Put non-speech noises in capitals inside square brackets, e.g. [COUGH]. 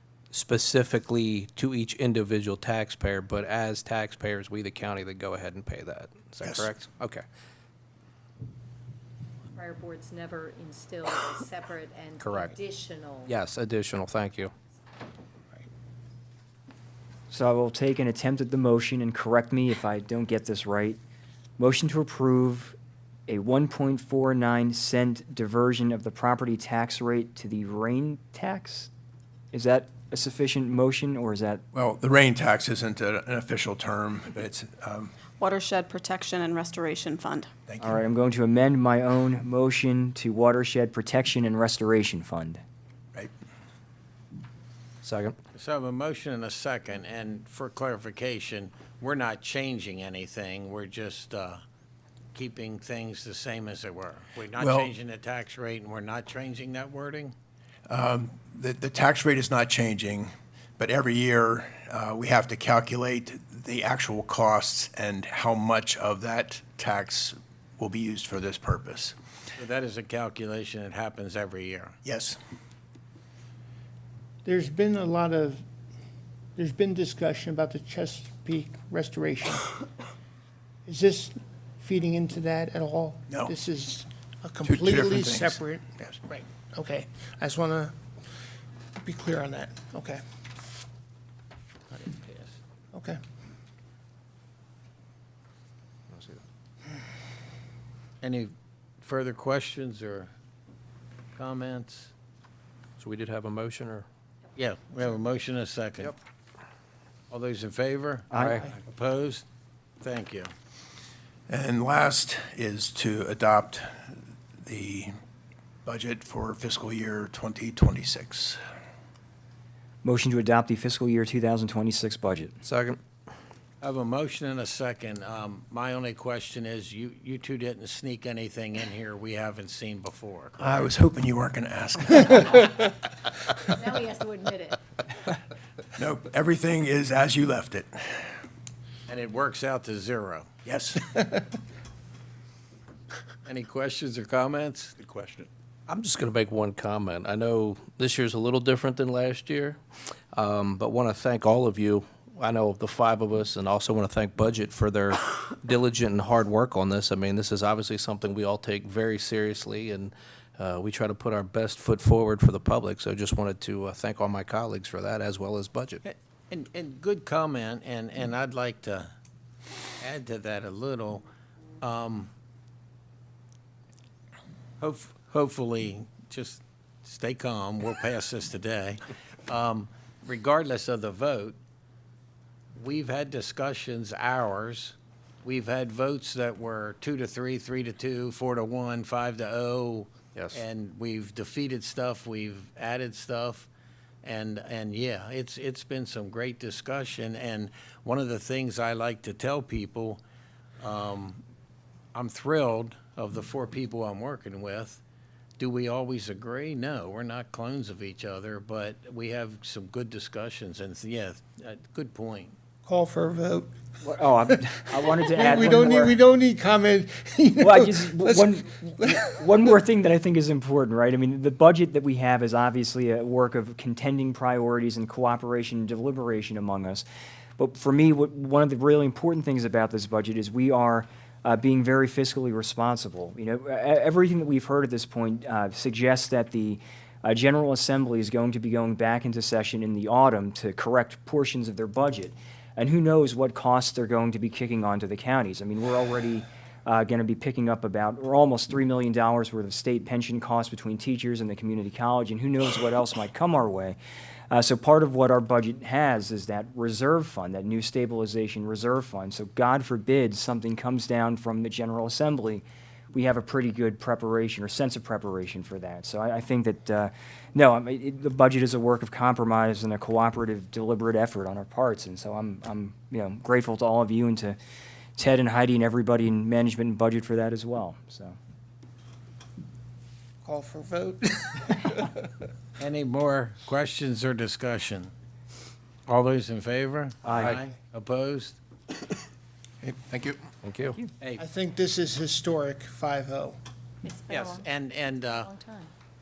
specifically to each individual taxpayer, but as taxpayers, we, the county, that go ahead and pay that. Is that Yes. correct? Okay. Prior boards never instilled a separate and Correct. additional. Yes, additional, thank you. So I will take an attempt at the motion and correct me if I don't get this right. Motion to approve a 1.49 cent diversion of the property tax rate to the rain tax? Is that a sufficient motion or is that, Well, the rain tax isn't a- an official term, but it's, um, Watershed Protection and Restoration Fund. thank all right, you. I'm going to amend my own motion to Watershed Protection and Restoration Fund. Right. Second. So I have a motion and a second, and for clarification, we're not changing anything, we're just uh, keeping things the same as they were. We're not Well- changing the tax rate, and we're not changing that wording? The, the tax rate is not changing, but every year, uh, we have to calculate the actual costs and how much of that tax will be used for this purpose. So That is a calculation that happens every year. Yes, There's been a lot of, there's been discussion about the Chesapeake restoration. Is this feeding into that at all? No. This is two a different completely things. separate, yes. right, okay. I just want to be clear on that, okay, okay. Any further questions or comments? So we did have a motion, or? Yeah, we have a motion and a second. Yep. All those in favor? Aye. Opposed? Thank you. And last is to adopt the budget for fiscal year 2026. Motion to adopt the fiscal year 2026 budget. Second. I have a motion and a second. Um, My only question is, you, you two didn't sneak anything in here we haven't seen before. I was hoping you weren't going to ask. [LAUGHS] Now he has to admit it. Nope, everything is as you left it. And it works out to zero. Yes. [LAUGHS] Any questions or comments? Good question. I'm just going to make one comment. I know this year's a little different than last year, um, but want to thank all of you. I know the five of us, and also want to thank Budget for their [COUGHS] diligent and hard work on this. I mean, this is obviously something we all take very seriously, and uh, we try to put our best foot forward for the public. So just wanted to uh, thank all my colleagues for that, as well as Budget. And, and good comment, and, and I'd like to add to that a little. Um, hope, hopefully, just stay calm, we'll pass this today. Um, regardless of the vote, we've had discussions, ours, we've had votes that were two to three, three to two, four to one, five to oh. Yes. And we've defeated stuff, we've added stuff, and, and yeah, it's, it's been some great discussion, and one of the things I like to tell people, um, I'm thrilled of the four people I'm working with. Do we always agree? No, we're not clones of each other, but we have some good discussions, and yeah, uh, good point. Call for a vote. Oh, I I wanted to add [LAUGHS] We one don't need, more. we don't need comment. [LAUGHS] you [LAUGHS] Well, I know, just, let's- one, one more thing that I think is important, right? I mean, the budget that we have is obviously a work of contending priorities and cooperation and deliberation among us. But for me, what, one of the really important things about this budget is we are uh, being very fiscally responsible. You know, e- everything that we've heard at this point uh, suggests that the uh, General Assembly is going to be going back into session in the autumn to correct portions of their budget. And who knows what costs they're going to be kicking onto the counties. I mean, we're already uh, going to be picking up about, or almost $3 million worth of state pension costs between teachers and the community college, and who knows what else might come our way. Uh, so part of what our budget has is that reserve fund, that new stabilization reserve fund. So God forbid something comes down from the General Assembly, we have a pretty good preparation or sense of preparation for that. So I, I think that, uh, no, I mean, it, the budget is a work of compromise and a cooperative, deliberate effort on our parts. And so I'm, I'm, you know, grateful to all of you and to Ted and Heidi and everybody in management and budget for that as well. So Call for a vote. [LAUGHS] Any more questions or discussion? All those in favor? Aye. Opposed? Thank you. Thank you. Hey, I think this is historic, five oh. It's been a yes, long, and, and uh, long time.